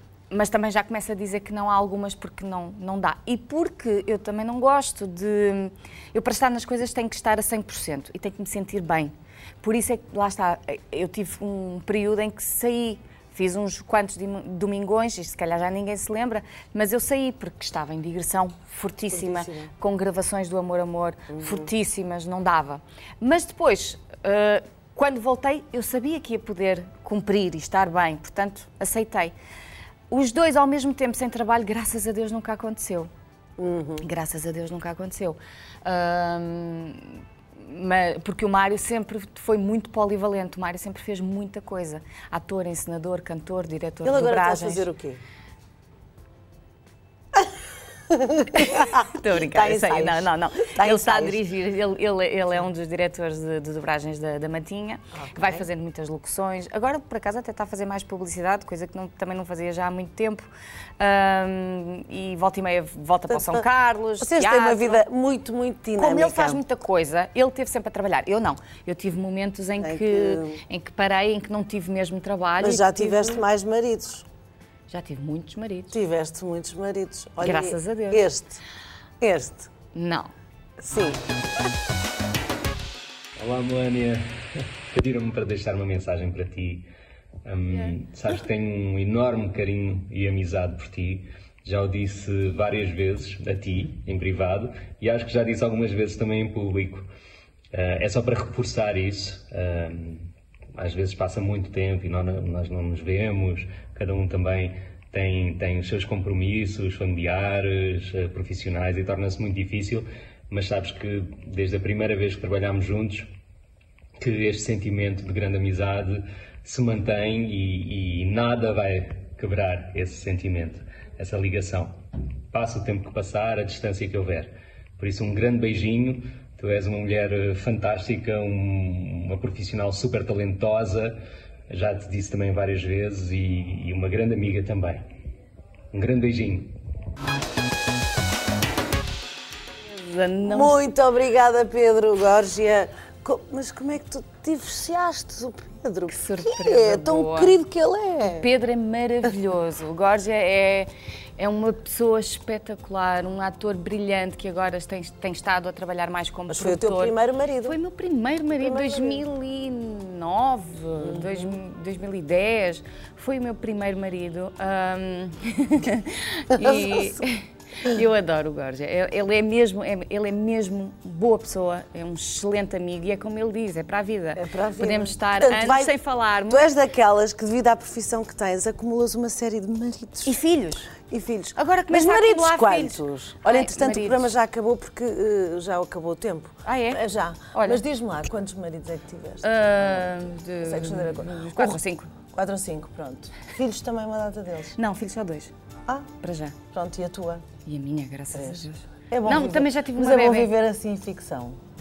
Mas também já começo a dizer que não há algumas porque não, não dá. E porque eu também não gosto de. Eu, para estar nas coisas, tenho que estar a 100% e tenho que me sentir bem. Por isso é que, lá está, eu tive um período em que saí Fiz uns quantos dim- domingões, e se calhar já ninguém se lembra, mas eu saí porque estava em digressão fortíssima, Fortíssima. com gravações do Amor Amor, fortíssimas, não dava. Mas depois, eh, quando voltei, eu sabia que ia poder cumprir e estar bem, portanto, aceitei. Os dois ao mesmo tempo sem trabalho, graças a Deus, nunca aconteceu. Graças a Deus nunca aconteceu. Ahm, ma- porque o Mário sempre foi muito polivalente, o Mário sempre fez muita coisa. Ator, encenador, cantor, diretor Ele de agora está a dobragens. fazer o quê? Estou a brincar, Está Tá em eu sei, ensaios. tá não, não, não. Está em ele está a ensaios. dirigir, ele, ele- ele é um dos diretores de, de dobragens da, da Matinha, que vai fazendo muitas locuções. Agora, por acaso, até está a fazer mais publicidade, coisa que não- também não fazia já há muito tempo. Ahm, e volta e meia volta para o São Carlos. Vocês têm uma teatro. vida muito, muito dinâmica. Como ele faz muita coisa, ele teve sempre a trabalhar. Eu não. Eu tive momentos em, Em que, que- em que parei, em que não tive mesmo trabalho. Mas e já que tive- tiveste mais maridos. Já tive muitos maridos. Tiveste muitos maridos. Graças a Deus. Este. Este. Não. Sim. Olá, Melania. Pediram-me para deixar uma mensagem para ti. Hum, Sabes que tenho um enorme carinho e amizade por ti. Já o disse várias vezes a ti, em privado, e acho que já disse algumas vezes também em público. Ah, é só para reforçar isso. Ah, às vezes passa muito tempo e nó- nós não nos vemos, cada um também tem, tem os seus compromissos familiares, ah, profissionais, e torna-se muito difícil. Mas sabes que desde a primeira vez que trabalhámos juntos, que este sentimento de grande amizade se mantém e, e nada vai quebrar esse sentimento, essa ligação. Passa o tempo que passar, a distância que houver. Por isso, um grande beijinho. Tu és uma mulher eh, fantástica, um- uma profissional super talentosa. Já te disse também várias vezes e- e uma grande amiga também. Um grande beijinho. Não Muito obrigada, Pedro Górgia. Co- Mas como é que tu te divorciaste do Pedro? Que surpresa é tão boa. querido que ele é. Pedro é maravilhoso. O Gorgia é, é uma pessoa espetacular, um ator brilhante que agora tem, tem estado a trabalhar mais como Mas foi o produtor. teu primeiro marido. Uhum. Foi meu primeiro marido, 2009, 2000, 2010. Foi o meu primeiro marido. Ahm, e eu adoro o Gorgia. Ele- Ele é mesmo, é- ele é mesmo boa pessoa, é um excelente amigo e é como ele diz, é para a vida. É para a vida. Podemos estar Portanto, anos vai- sem falarmos. Tu é- és daquelas que, devido à profissão que tens, acumulas uma série de maridos E e, filhos. filhos. Agora Mas começa a maridos acumular quantos? filhos. Olha, Ai, entretanto, maridos. o programa já acabou porque eh, já acabou o tempo. Eh, Ah, é? Já. Olha. Mas diz-me lá, quantos maridos é que tiveste? Ah, Consegues fazer a conta? de... Quatro ou cinco. Quatro ou cinco, pronto. Filhos também, é uma data deles. Não, filhos só dois, Ah, para já. pronto, e a tua? E a minha, graças Três. a Deus. É bom não, viver. também já tive Mas uma é bom bebé. viver assim em ficção.